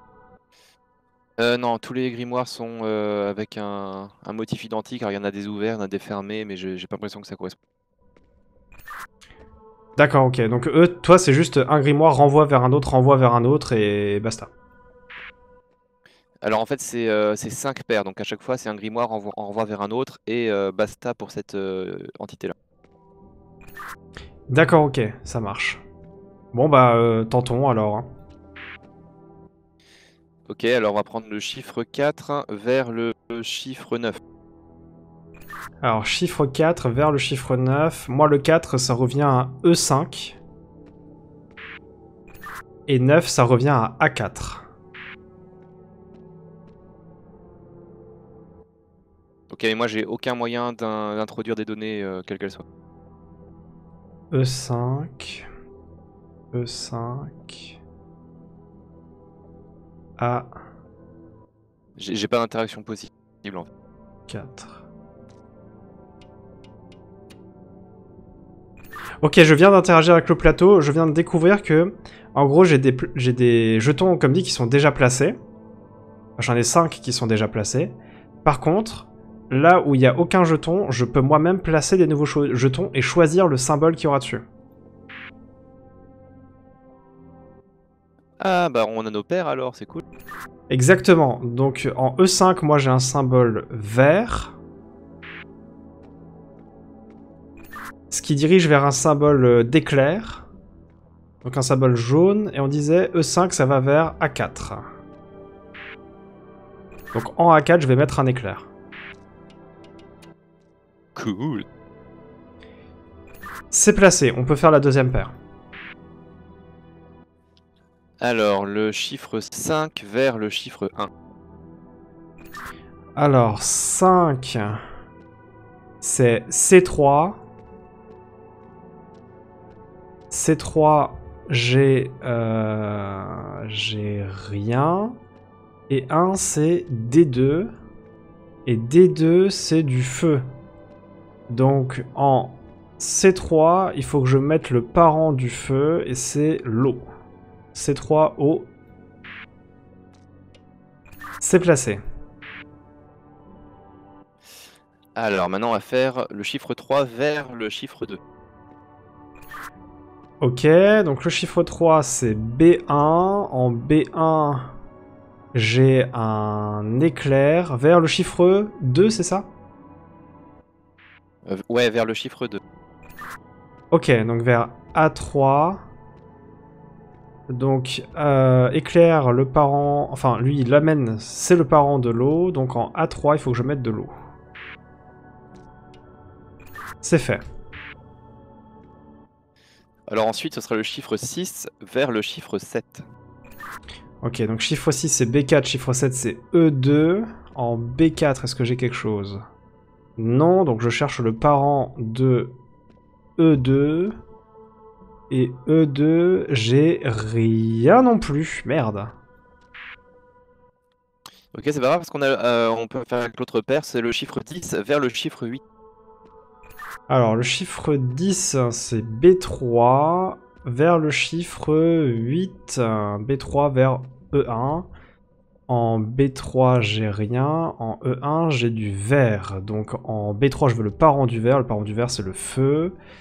Euh, non, tous les grimoires sont euh, avec un, un motif identique. Alors il y en a des ouverts, il y en a des fermés, mais j'ai pas l'impression que ça correspond. D'accord, ok. Donc eux, toi, c'est juste un grimoire renvoie vers un autre, renvoie vers un autre, et basta. Alors en fait, c'est euh, c'est 5 paires, donc à chaque fois, c'est un grimoire en renvoie vers un autre, et euh, basta pour cette euh, entité-là. D'accord, ok, ça marche. Bon bah, euh, tentons alors. hein. Ok, alors on va prendre le chiffre 4 vers le chiffre 9. Alors, chiffre 4 vers le chiffre 9. Moi, le 4, ça revient à E5. Et 9, ça revient à A4. Ok, mais moi j'ai aucun moyen d'in- d'introduire des données, euh, quelles qu'elles soient. E5. E5. A. J'ai j'ai pas d'interaction possible. en fait. 4. Ok, je viens d'interagir avec le plateau, je viens de découvrir que, en gros, j'ai des, jetons, comme dit, qui sont déjà placés. J'en ai 5 qui sont déjà placés. Par contre, là où il n'y a aucun jeton, je peux moi-même placer des nouveaux jetons et choisir le symbole qu'il y aura dessus. Ah bah on a nos paires alors, c'est cool. Exactement. Donc en E5, moi j'ai un symbole vert. Ce qui dirige vers un symbole euh, d'éclair. Donc un symbole jaune. Et on disait E5, ça va vers A4. Donc en A4, je vais mettre un éclair. Cool. C'est placé, on peut faire la deuxième paire. Alors le chiffre 5 vers le chiffre 1. Alors 5, c'est C3. C3, j'ai euh, j'ai rien. Et 1, c'est D2. Et D2, c'est du feu. Donc en C3, il faut que je mette le parent du feu et c'est l'eau. C3, eau. C'est placé. Alors maintenant on va faire le chiffre 3 vers le chiffre 2. Ok, donc le chiffre 3 c'est B1. En B1, j'ai un éclair vers le chiffre 2, c'est ça? Euh, ouais, vers le chiffre 2. Ok, donc vers A3. Donc euh, éclair, le parent, enfin lui il l'amène, c'est le parent de l'eau. Donc en A3, il faut que je mette de l'eau. C'est fait. Alors ensuite ce sera le chiffre 6 vers le chiffre 7. Ok, donc chiffre 6 c'est B4, chiffre 7 c'est E2. En B4, est-ce que j'ai quelque chose? Non, donc je cherche le parent de E2. Et E2, j'ai rien non plus. Merde. Ok, c'est pas grave parce qu'on a, euh, on peut faire avec l'autre paire, c'est le chiffre 10 vers le chiffre 8. Alors, le chiffre 10, c'est B3 vers le chiffre 8. euh, B3 vers E1. En B3, j'ai rien. En E1, j'ai du vert. Donc en B3, je veux le parent du vert. Le parent du vert, c'est le feu.